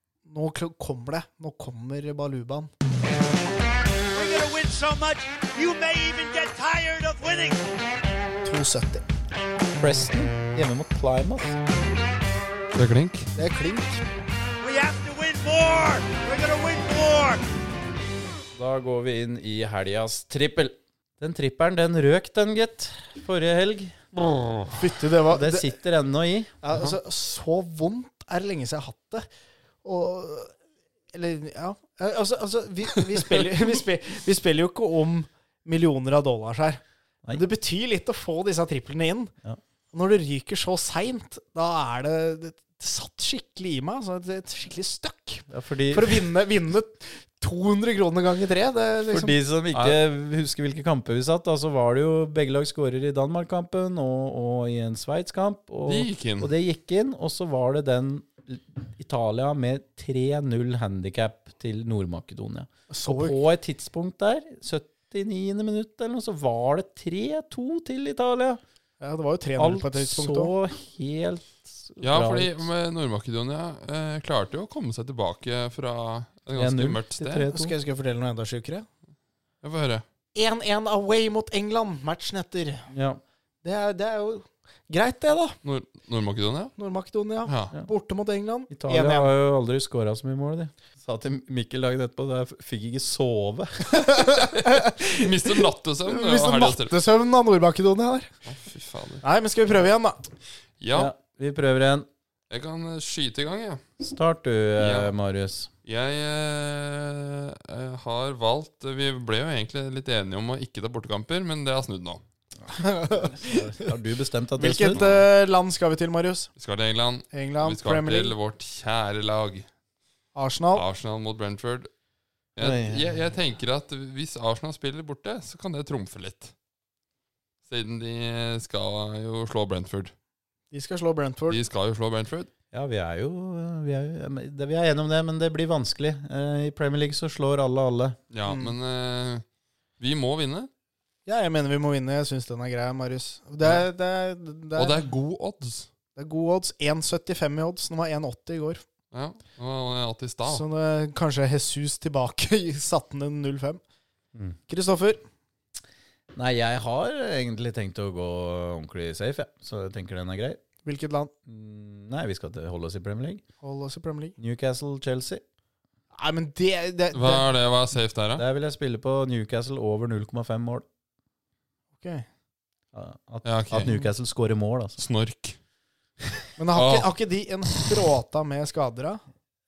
Nå kl- kommer det. Nå kommer balubaen. We're going to win so much, you may even get tired of winning. 2,70. Preston hjemme mot Plymouth. Det er klink. Det er klink. We have to win more. We're going to win more. Da går vi inn i helgas trippel. Den trippelen, den røk den, gitt. Forrige helg. Fytti, det Og var det sitter ennå i. Ja, altså, så vondt er det lenge siden jeg har hatt det. Og Eller, ja Altså, altså vi, vi, spiller, vi, spiller, vi spiller jo ikke om millioner av dollars her. Nei. Det betyr litt å få disse triplene inn. Ja. Når det ryker så seint, da er det, det satt skikkelig i meg. Altså, det er et skikkelig støkk. Ja, fordi, For å vinne, vinne 200 kroner ganger tre det er For liksom, de som ikke husker hvilke kamper vi satt, da, så var det jo begge lag skårer i Danmark-kampen og, og i en Sveits-kamp. og- De gikk inn. Og det gikk inn, og så var det den Italia med 3-0 handikap til Nord-Makedonia. så, På et tidspunkt der, 79. minutt eller noe, så var det 3-2 til Italia. ja, Det var jo 3-0 på Alt et tidspunkt òg. så helt Ja, bra fordi ut. med Nord-Makedonia eh, klarte jo å komme seg tilbake fra et 1-0 ganske mørkt til sted. 3-2. Skal, jeg- skal jeg fortelle noe enda sjukere? Jeg får høre. 1-1 away mot England matchen etter. Ja. Det er, det er jo greit, det, da. Nord- Nord-Makedonia? Nord-Makedonia. Ja. Ja. Borte mot England. Italia 1-1. har jo aldri skåra så mye mål, de. Sa til Mikkel dagen etterpå at jeg fikk ikke sove. Mister nattesøvn. Hvis det er nattesøvn av Nord-Makedonia der. Fy fader. Nei, men skal vi prøve igjen, da? Ja, Ja, vi prøver igjen. jeg kan eh, skyte i gang, jeg. Ja. Start du, eh, Ja. Marius. Jeg eh, eh, har valgt Vi ble jo egentlig litt enige om å ikke ta bortekamper, men det har snudd nå. Har du bestemt at det er Hvilket snudd? eh, land skal vi til, Marius? Vi skal til England. Vi England, skal Premier til League, vårt kjære lag. Arsenal. Arsenal mot Brentford. Jeg, Oi. jeg, jeg tenker at hvis Arsenal spiller borte, så kan det trumfe litt. Siden de skal jo slå Brentford. De skal slå Brentford. De skal jo slå Brentford. Ja, vi er jo vi er, jo- men det- vi er enige om det, men det blir vanskelig. Eh, I Premier League så slår alle alle. Ja, Mm. men eh, vi må vinne. Ja, jeg mener vi må vinne. Jeg syns den er grei, Marius. Det er, det er, det Og er, det er god odds. det er gode odds. 1,75 i odds. Den var 1,80 i går. Ja, det var alt i stad. Så det, kanskje Jesus tilbake satte ned 0,5. Mm. Kristoffer, Nei, jeg har egentlig tenkt å gå ordentlig safe, ja. så jeg tenker den er grei. hvilket land? Mm, Nei, vi skal til- holde oss i Premier League. Hold oss i Premier League. Newcastle-Chelsea. Nei, men det, det, Hva det er det? Hva er safe der, da? Der vil jeg spille på Newcastle over 0,5 mål. Ok. At, Ja, ok. at Newcastle scorer mål, altså. Snork. Men har ikke, Ah. har ikke de en bråta med skader, da?